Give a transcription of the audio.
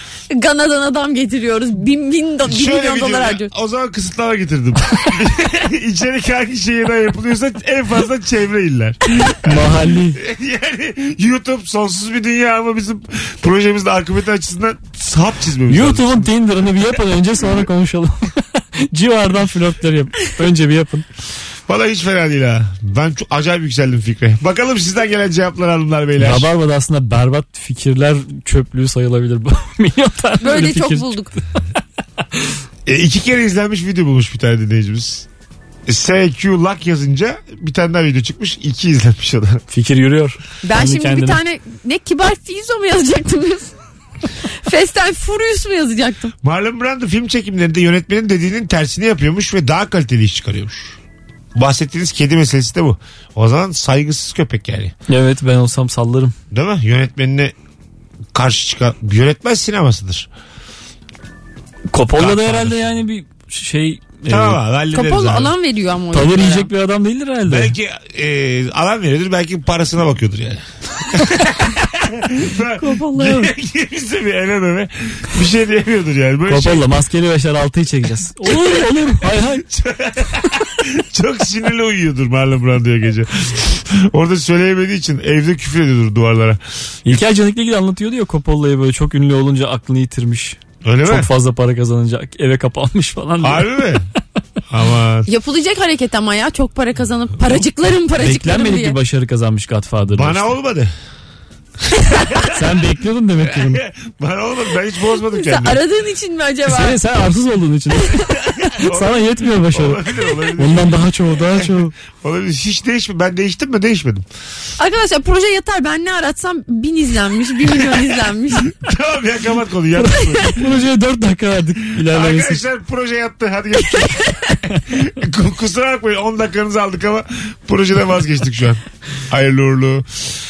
Gana'dan adam getiriyoruz. Bin, bin, do- bin Şöyle milyon bir dolar diyorum, harcıyoruz. O zaman kısıtlama getirdim. İçerik hangi şehirden yapılıyorsa en fazla çevre iller. Mahalli. yani YouTube sonsuz bir dünya ama bizim projemizin akıbeti açısından sap çizmemiz lazım. YouTube'un Tinder'ını bir yapın önce sonra konuşalım. Civardan flörtler yap. Önce bir yapın. Valla hiç fena değil ha. Ben çok acayip yükseldim fikre. Bakalım sizden gelen cevaplar hanımlar beyler. Rabarba'da aslında berbat fikirler çöplüğü sayılabilir bu. Milyon tane Böyle fikir. çok bulduk. E, iki kere izlenmiş video bulmuş bir tane dinleyicimiz. E, SQ Luck yazınca bir tane daha video çıkmış. iki izlenmiş o da. Fikir yürüyor. Ben Kendi şimdi kendine. bir tane ne kibar Feyzo mu yazacaktınız? Fast and Furious mu yazacaktım? Marlon Brando film çekimlerinde yönetmenin dediğinin tersini yapıyormuş ve daha kaliteli iş çıkarıyormuş. Bahsettiğiniz kedi meselesi de bu. O zaman saygısız köpek yani. Evet ben olsam sallarım. Değil mi? Yönetmenine karşı çıkan yönetmen sinemasıdır. Coppola da Godfather. herhalde yani bir şey e, tamam abi hallederiz Kapalı abi. alan veriyor ama. tavır oyunculara. yiyecek bir adam değildir herhalde. Belki e, alan veriyordur belki parasına bakıyordur yani. Kapalı. Kimse bir eve meme bir şey diyemiyordur yani. Böyle şey- Coppola maskeli beşer altıyı çekeceğiz. olur olur. Hay hay. Çok sinirli uyuyordur Marlon Brando'ya gece. Orada söyleyemediği için evde küfür ediyordur duvarlara. İlker Canik'le ilgili anlatıyordu ya Coppola'yı böyle çok ünlü olunca aklını yitirmiş. Öyle mi? Çok fazla para kazanınca eve kapanmış falan. diye. Harbi mi? Aman. Yapılacak hareket ama ya çok para kazanıp paracıklarım paracıklarım Beklenmedik diye. bir başarı kazanmış Godfather'da. Bana işte. olmadı. Sen bekliyordun demek ki bunu. Bana olmadı. Ben hiç bozmadım Sen kendimi. aradığın için mi acaba? Sen, sen arsız olduğun için. Sana yetmiyor başarı. Olabilir olabilir. Ondan daha çoğu daha çoğu. olabilir. Hiç değişmedi. Ben değiştim mi? Değişmedim. Arkadaşlar proje yatar ben ne aratsam bin izlenmiş, bir milyon izlenmiş. tamam ya kapat konuyu. Yanlış konuyu. Projeye 4 dakika verdik ilerlemesi. için. Arkadaşlar proje yattı. Hadi görüşürüz. Kusura bakmayın 10 dakikanızı aldık ama projeden vazgeçtik şu an. Hayırlı uğurlu.